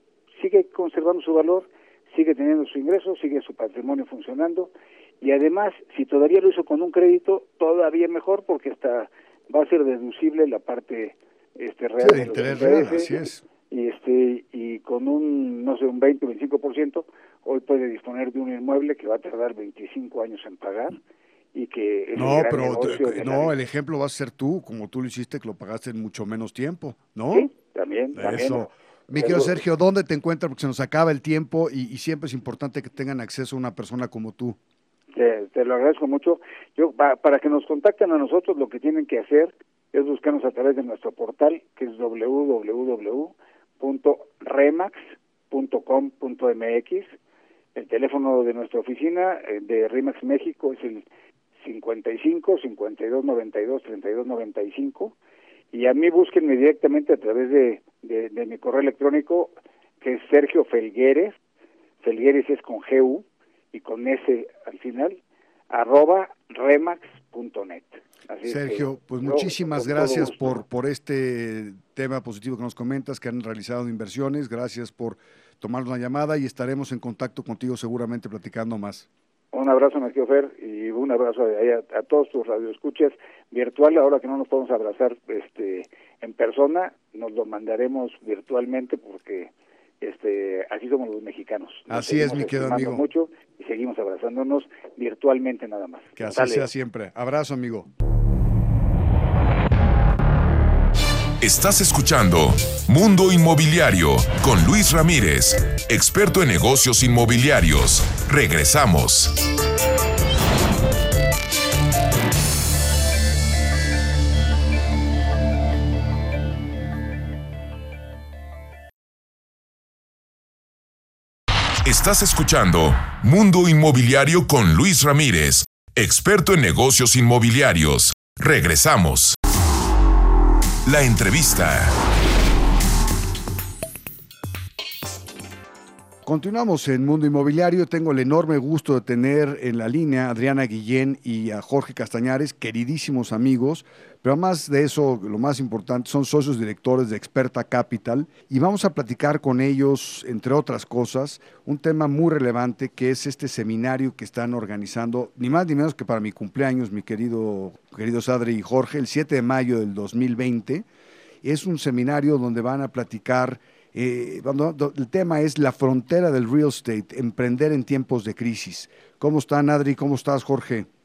sigue conservando su valor, sigue teniendo su ingreso, sigue su patrimonio funcionando y además, si todavía lo hizo con un crédito, todavía mejor porque está va a ser deducible la parte este real de interés real, así es. Y este y con un no sé, un 20 o 25%, hoy puede disponer de un inmueble que va a tardar 25 años en pagar y que no, pero no, el ejemplo va a ser tú, como tú lo hiciste, que lo pagaste en mucho menos tiempo, ¿no? Sí, también. Eso. Mi querido Sergio, ¿dónde te encuentras? Porque se nos acaba el tiempo y, siempre es importante que tengan acceso a una persona como tú. Te, lo agradezco mucho. Yo para que nos contacten a nosotros, lo que tienen que hacer es buscarnos a través de nuestro portal, que es www.remax.com.mx El teléfono de nuestra oficina eh, de RIMAX México es el 55 52 92 32 95 y a mí búsquenme directamente a través de, de, mi correo electrónico que es Sergio Felgueres, Felgueres es con GU y con S al final, arroba remax.net. Sergio, pues muchísimas gracias por, por este tema positivo que nos comentas, que han realizado inversiones, gracias por tomar una llamada y estaremos en contacto contigo seguramente platicando más. Un abrazo, Marquio Fer, y un abrazo a, a, todos tus radioescuchas virtual. Ahora que no nos podemos abrazar este, en persona, nos lo mandaremos virtualmente porque este, así somos los mexicanos. así es, mi querido amigo. mucho y seguimos abrazándonos virtualmente nada más. Que así sea siempre. Abrazo, amigo. Estás escuchando Mundo Inmobiliario con Luis Ramírez, experto en negocios inmobiliarios. Regresamos. Estás escuchando Mundo Inmobiliario con Luis Ramírez, experto en negocios inmobiliarios. Regresamos. La entrevista. Continuamos en Mundo Inmobiliario. Tengo el enorme gusto de tener en la línea a Adriana Guillén y a Jorge Castañares, queridísimos amigos, pero además de eso, lo más importante, son socios directores de Experta Capital y vamos a platicar con ellos, entre otras cosas, un tema muy relevante que es este seminario que están organizando, ni más ni menos que para mi cumpleaños, mi querido, queridos Adri y Jorge, el 7 de mayo del 2020. Es un seminario donde van a platicar eh, el tema es la frontera del real estate, emprender en tiempos de crisis. ¿Cómo están, Adri? ¿Cómo estás, Jorge?